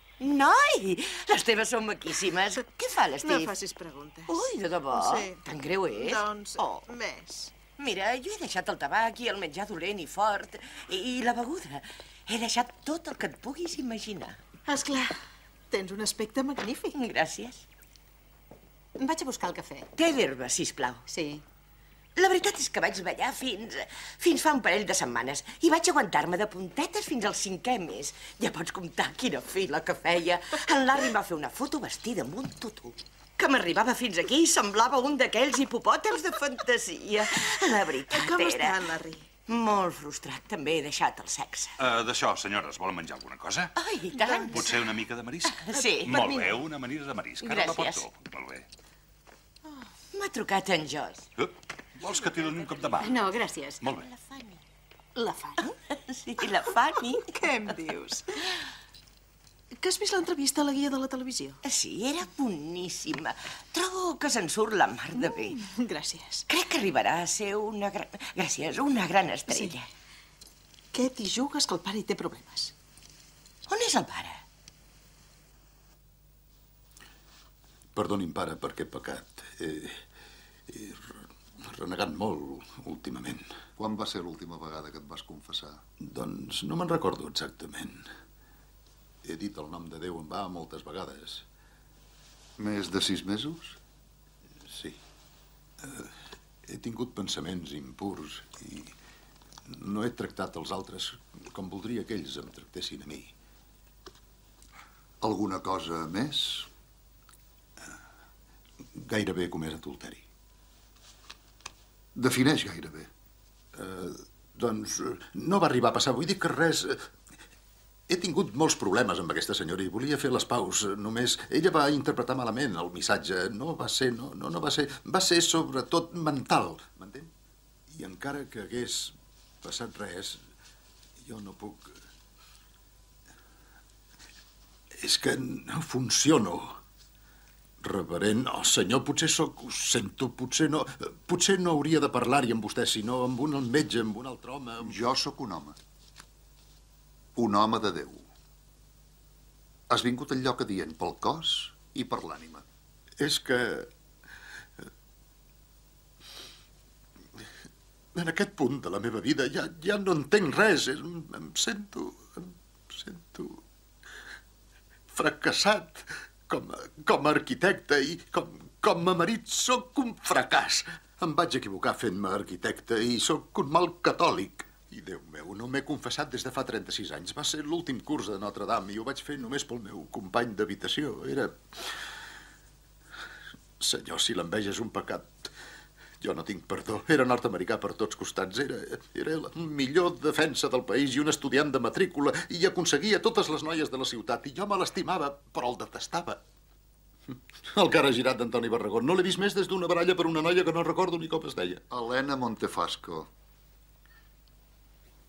Noi, les teves són maquíssimes. Què fa l'Steve? No facis preguntes. Ui, de debò? Sí. Tan greu és? Doncs, Oh. més. Mira, jo he deixat el tabac i el menjar dolent i fort i, i la beguda. He deixat tot el que et puguis imaginar. És clar, tens un aspecte magnífic. Gràcies. Vaig a buscar el cafè. Té d'herba, sisplau. Sí. La veritat és que vaig ballar fins, fins fa un parell de setmanes i vaig aguantar-me de puntetes fins al cinquè mes. Ja pots comptar quina fila que feia. En Larry va fer una foto vestida amb un tutú que m'arribava fins aquí i semblava un d'aquells hipopòtams de fantasia. La veritat Com era... està en Larry? Molt frustrat. També he deixat el sexe. Uh, D'això, senyores, volen menjar alguna cosa? Ai, i tant. Potser una mica de marisc? Sí, per Molt mi bé, no. una manera de marisc. Ara la Gràcies. porto. Molt bé. M'ha trucat en Joss. Uh, vols que t'hi doni un cop de mà? No, gràcies. Molt bé. La Fanny? Sí, la Fanny. Què em dius? Que has vist l'entrevista a la guia de la televisió? Sí, era boníssima. Trobo que se'n surt la mar de bé. Mm, gràcies. Crec que arribarà a ser una gran... Gràcies, una gran estrella. Què t'hi jugues que el pare hi té problemes? On és el pare? Perdoni'm, pare, perquè he pecat. He, he re- renegat molt últimament. Quan va ser l'última vegada que et vas confessar? Doncs no me'n recordo exactament. He dit el nom de Déu en va moltes vegades. Més de sis mesos? Sí. Eh, he tingut pensaments impurs i no he tractat els altres com voldria que ells em tractessin a mi. Alguna cosa més? Gairebé he comès adulteri. Defineix gairebé. Eh, doncs eh, no va arribar a passar. Vull dir que res... eh, He tingut molts problemes amb aquesta senyora i volia fer les paus. eh, Només ella va interpretar malament el missatge. No va ser, no, no, no va ser... Va ser sobretot mental, m'entén? I encara que hagués passat res, jo no puc... És que no funciono. Reverent, oh senyor, potser sóc... Ho sento, potser no... Potser no hauria de parlar-hi amb vostè, sinó amb un metge, amb un altre home... Amb... Jo sóc un home. Un home de Déu. Has vingut al lloc adient pel cos i per l'ànima. És que... En aquest punt de la meva vida ja, ja no entenc res. És- Em sento... Em sento... fracassat com a, com a arquitecte i com, com a marit sóc un fracàs. Em vaig equivocar fent-me arquitecte i sóc un mal catòlic. I, Déu meu, no m'he confessat des de fa 36 anys. Va ser l'últim curs de Notre Dame i ho vaig fer només pel meu company d'habitació. Era... Senyor, si l'enveja és un pecat, jo no tinc perdó. Era nord-americà per tots costats. Era, era la millor defensa del país i un estudiant de matrícula i aconseguia totes les noies de la ciutat. I jo me l'estimava, però el detestava. El cara girat d'Antoni Barragón. No l'he vist més des d'una baralla per una noia que no recordo ni com es deia. Helena Montefasco.